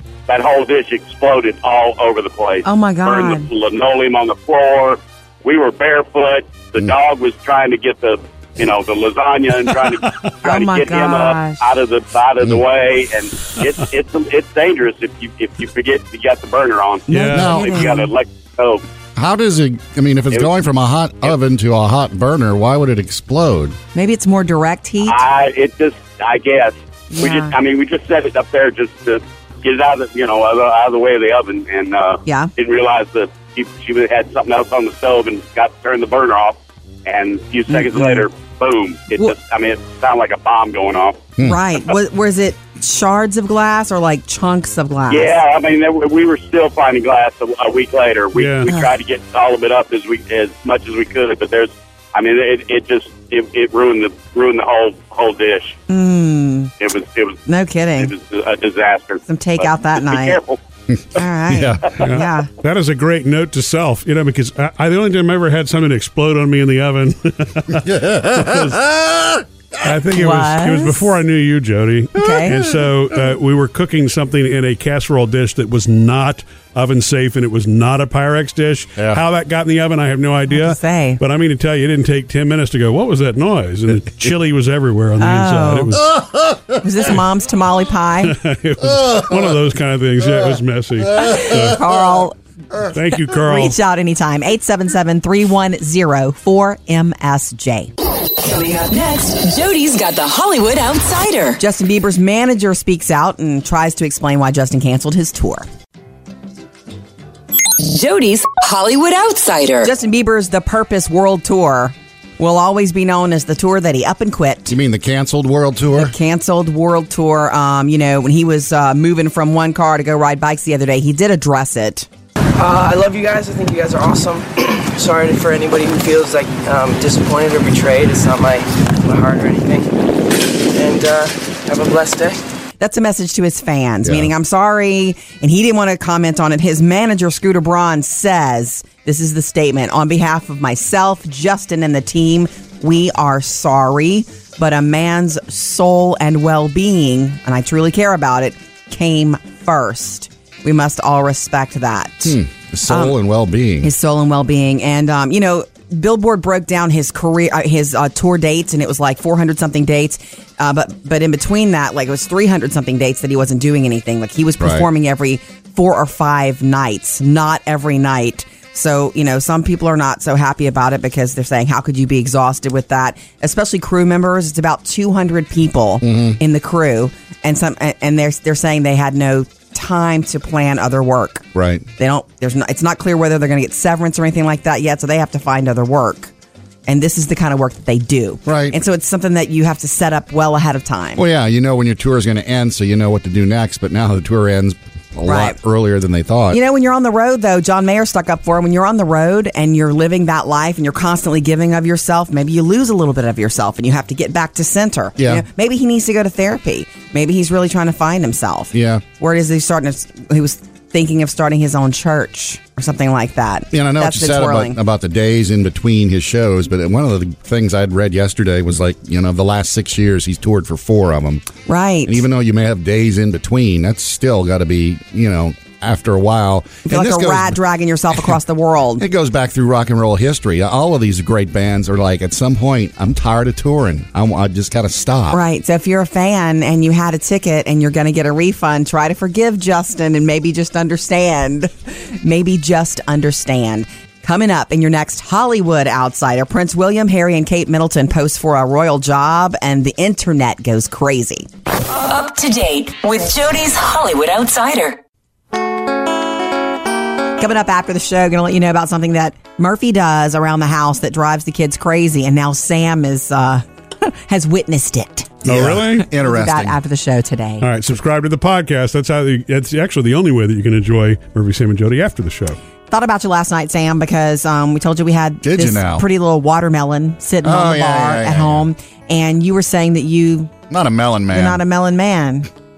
that whole dish exploded all over the place. Oh, my God. Burned the linoleum on the floor. We were barefoot. The dog was trying to get the, you know, the lasagna and trying to trying Oh, my to get him gosh. up out of the out of the Mm. way. And it's it's it's dangerous if you if you forget you got the burner on. Yeah. No. If you got an electric stove. How does it? I mean, if it's It- going from a hot oven to a hot burner, why would it explode? Maybe it's more direct heat. I it just I guess we Yeah. just I mean we just set it up there just to get it out of the, you know out of, the- out of the way of the oven and uh, Yeah. didn't realize that she, she had something else on the stove and got to turn the burner off and a few seconds Mm-hmm. later boom it Well- just I mean it sounded like a bomb going off Right. was, was it shards of glass or like chunks of glass? yeah I mean there, we were still finding glass a, a week later we, Yeah. we tried to get all of it up as we as much as we could but there's I mean it, it just it, it ruined the ruined the whole whole dish Mm, it was it was no It kidding. was a disaster. Some takeout that But be night. careful. All right. yeah. That is a great note to self, you know, because I, I the only time I ever had something explode on me in the oven. I think it was it was Was? before I knew you, Jody. Okay. And so uh, we were cooking something in a casserole dish that was not oven safe, and it was not a Pyrex dish. Yeah. How that got in the oven, I have no idea. to say. But I mean to tell you, it didn't take ten minutes to go. What was that noise? And the chili was everywhere on the inside. It was, Was this mom's tamale pie? it was one of those kind of things. Yeah, it was messy. So, Carl, thank you, Carl. reach out anytime. 877 310 4MSJ. Coming up next, Jody's got the Hollywood Outsider. Justin Bieber's manager speaks out and tries to explain why Justin canceled his tour. Jody's Hollywood Outsider. Justin Bieber's The Purpose World Tour will always be known as the tour that he up and quit. You mean the canceled world tour? canceled world tour. Um, you know, when he was uh, moving from one car to go ride bikes the other day, he did address it. I love you guys. I think you guys are awesome. Sorry for anybody who feels like um, disappointed or betrayed. It's not my, my heart or anything. And uh, have a blessed day. That's a message to his fans, Yeah. meaning I'm sorry. And he didn't want to comment on it. His manager, Scooter Braun, says this is the statement on behalf of myself, Justin, and the team. We are sorry, but a man's soul and well being, and I truly care about it, came first. We must all respect that. Soul and well-being. his soul and well being. And, um, you know, Billboard broke down his career, uh, his uh, tour dates, and it was like 400 something dates. Uh, but but in between that, like it was 300 something dates that he wasn't doing anything. Like he was Right. performing every four or five nights, not every night. So you know, some people are not so happy about it because they're saying, "How could you be exhausted with that?" Especially crew members. It's about 200 people Mm-hmm. in the crew, and some and they're they're saying they had no time to plan other work. Right. They don't. There's not. It's not clear whether they're going to get severance or anything like that yet. So they have to find other work. And this is the kind of work that they do. Right. And so it's something that you have to set up well ahead of time. Well, yeah, you know when your tour is going to end, so you know what to do next. But now the tour ends a Right. lot earlier than they thought. You know, when you're on the road, though, John Mayer stuck up for him. When you're on the road and you're living that life and you're constantly giving of yourself, maybe you lose a little bit of yourself and you have to get back to center. Yeah. You know, maybe he needs to go to therapy. Maybe he's really trying to find himself. Yeah. Where is he starting to, he was thinking of starting his own church or something like that. Yeah, and I know That's what you been said swirling. about, about the days in between his shows, but one of the things I'd read yesterday was like, you know, the last six years he's toured for four of them. Right. And even though you may have days in between, that's still got to be, you know, after a while. you feel And like this a goes- rat dragging yourself across the world. It goes back through rock and roll history. All of these great bands are like, at some point, I'm tired of touring. I'm, I just got to stop. Right. So if you're a fan and you had a ticket and you're going to get a refund, try to forgive Justin and maybe just understand. Maybe just understand. Coming up in your next Hollywood Outsider, Prince William, Harry, and Kate Middleton post for a royal job, and the internet goes crazy. Up to date with Jody's Hollywood Outsider. Coming up after the show, going to let you know about something that Murphy does around the house that drives the kids crazy, and now Sam is uh, has witnessed it. Oh, really? That Interesting. after the show today. All right, subscribe to the podcast. That's how. The, that's actually the only way that you can enjoy Murphy, Sam, and Jody after the show. Thought about you last night, Sam, because um, we told you we had Did you this now? pretty little watermelon sitting Oh, on the yeah, bar yeah, yeah, at yeah. home, and you were saying that you Not a melon man. you're not a melon man.